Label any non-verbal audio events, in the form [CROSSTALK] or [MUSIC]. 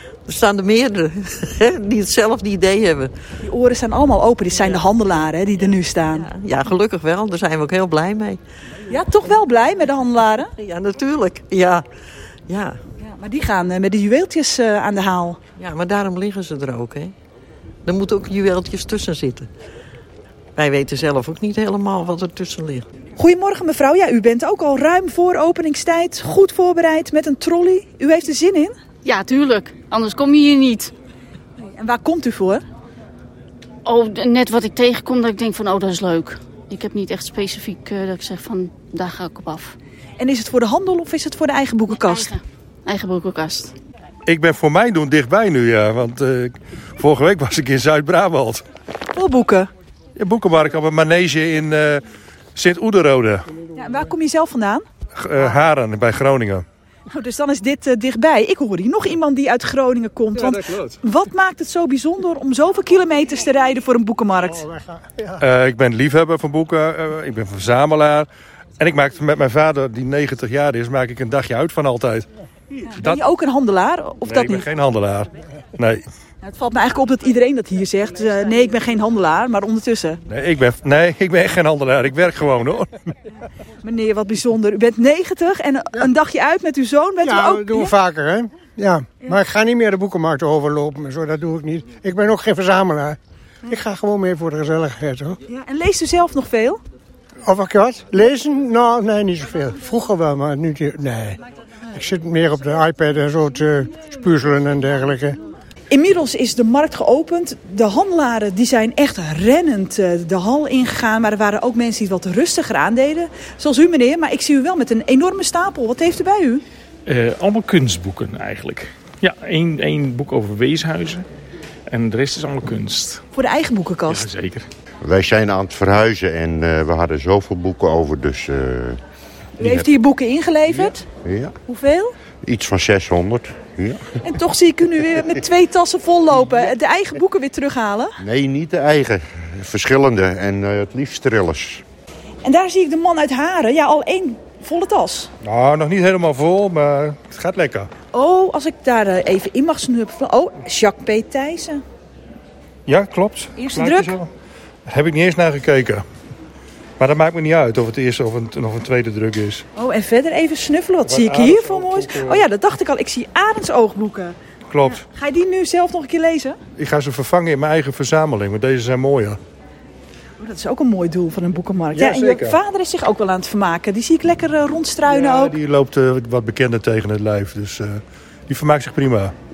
Er staan er meerdere [LAUGHS] hè, die hetzelfde idee hebben. Die oren staan allemaal open. Dit zijn de handelaren hè, die er nu staan. Ja, gelukkig wel. Daar zijn we ook heel blij mee. Ja, toch wel blij met de handelaren? Ja, natuurlijk. Ja, ja. Ja, maar die gaan eh, met de juweeltjes eh, aan de haal. ja maar daarom liggen ze er ook. Hè. Er moeten ook juweeltjes tussen zitten. Wij weten zelf ook niet helemaal wat er tussen ligt. Goedemorgen mevrouw. Ja, u bent ook al ruim voor openingstijd. Goed voorbereid met een trolley. U heeft er zin in. Ja, tuurlijk. Anders kom je hier niet. En waar komt u voor? Oh, d- net wat ik tegenkom, dat ik denk van, oh, dat is leuk. Ik heb niet echt specifiek eh, dat ik zeg van, daar ga ik op af. En is het voor de handel of is het voor de eigen boekenkast? Eigen, eigen boekenkast. Ik ben voor mij doen dichtbij nu, ja. Want eh, vorige week was ik in Zuid-Brabant. Voor boeken. In Boekenmarkt op een manege in eh, Sint-Oederode. Ja, en waar kom je zelf vandaan? G- eh, Haren, bij Groningen. Oh, dus dan is dit eh, dichtbij. Ik hoor hier nog iemand die uit Groningen komt. want wat maakt het zo bijzonder om zoveel kilometers te rijden voor een Oh, boekenmarkt? Eh, ik ben liefhebber van boeken. eh, ik ben verzamelaar. En ik maak met mijn vader, die 90 jaar is, maak ik een dagje uit van altijd. Ben je ook een handelaar of Nee, dat ik ben niet? geen handelaar. Nee, Nou, het valt me eigenlijk op dat iedereen dat hier zegt. Eh, nee, ik ben geen handelaar, maar ondertussen. nee, ik ben, nee, ik ben echt geen handelaar. Ik werk gewoon hoor. Meneer, wat bijzonder. U bent 90 en een- een dagje uit met uw zoon bent Ja, u ook. dat doen we Ja? vaker, hè? Ja. Maar ik ga niet meer de boekenmarkt overlopen en zo, dat doe ik niet. Ik ben ook geen verzamelaar. Ik ga gewoon mee voor de gezelligheid, hoor. Ja, en leest u zelf nog veel? Of ik wat? Lezen? Nou, nee, niet zoveel. Vroeger wel, maar nu... niet- Nee. Ik zit meer op de iPad en zo te puzzelen en dergelijke. Inmiddels is de markt geopend. De handelaren die zijn echt rennend eh, de hal ingegaan. Maar er waren ook mensen die het wat rustiger aandeden. Zoals u meneer, maar ik zie u wel met een enorme stapel. Wat heeft u bij u? Eh, allemaal kunstboeken eigenlijk. Ja, één, één boek over weeshuizen. En de rest is allemaal kunst. Voor de eigen boekenkast. Jazeker. Wij zijn aan het verhuizen en eh, we hadden zoveel boeken over, dus eh, u heeft hier boeken ingeleverd. ja, Hoeveel? iets van 600. Ja. En toch zie ik u nu weer met twee tassen vol lopen. De eigen boeken weer terughalen. Nee, niet de eigen. Verschillende en eh, het liefst thrillers. En daar zie ik de man uit Haren. Ja, al één volle tas. Nou, nog niet helemaal vol, maar het gaat lekker. Oh, als ik daar eh, even in mag snuppelen. Oh, Jacques P. Thijssen. Ja, klopt. Eerste Lijkt je druk? zo? Heb ik niet eens naar gekeken. Maar dat maakt me niet uit of het eerste of een, of een tweede druk is. Oh, en verder even snuffelen. Wat Wat zie ik hier voor aardig moois? oogboeken. Oh ja, dat dacht ik al. Ik zie arendsoogboeken. Klopt. Ga je die nu zelf nog een keer lezen? Ik ga ze vervangen in mijn eigen verzameling, want deze zijn mooier. Oh, dat is ook een mooi doel van een boekenmarkt. Ja, en je zeker. vader is zich ook wel aan het vermaken. Die zie ik lekker eh, rondstruinen Ja, ook. die loopt eh, wat bekender tegen het lijf, dus eh, die vermaakt zich prima.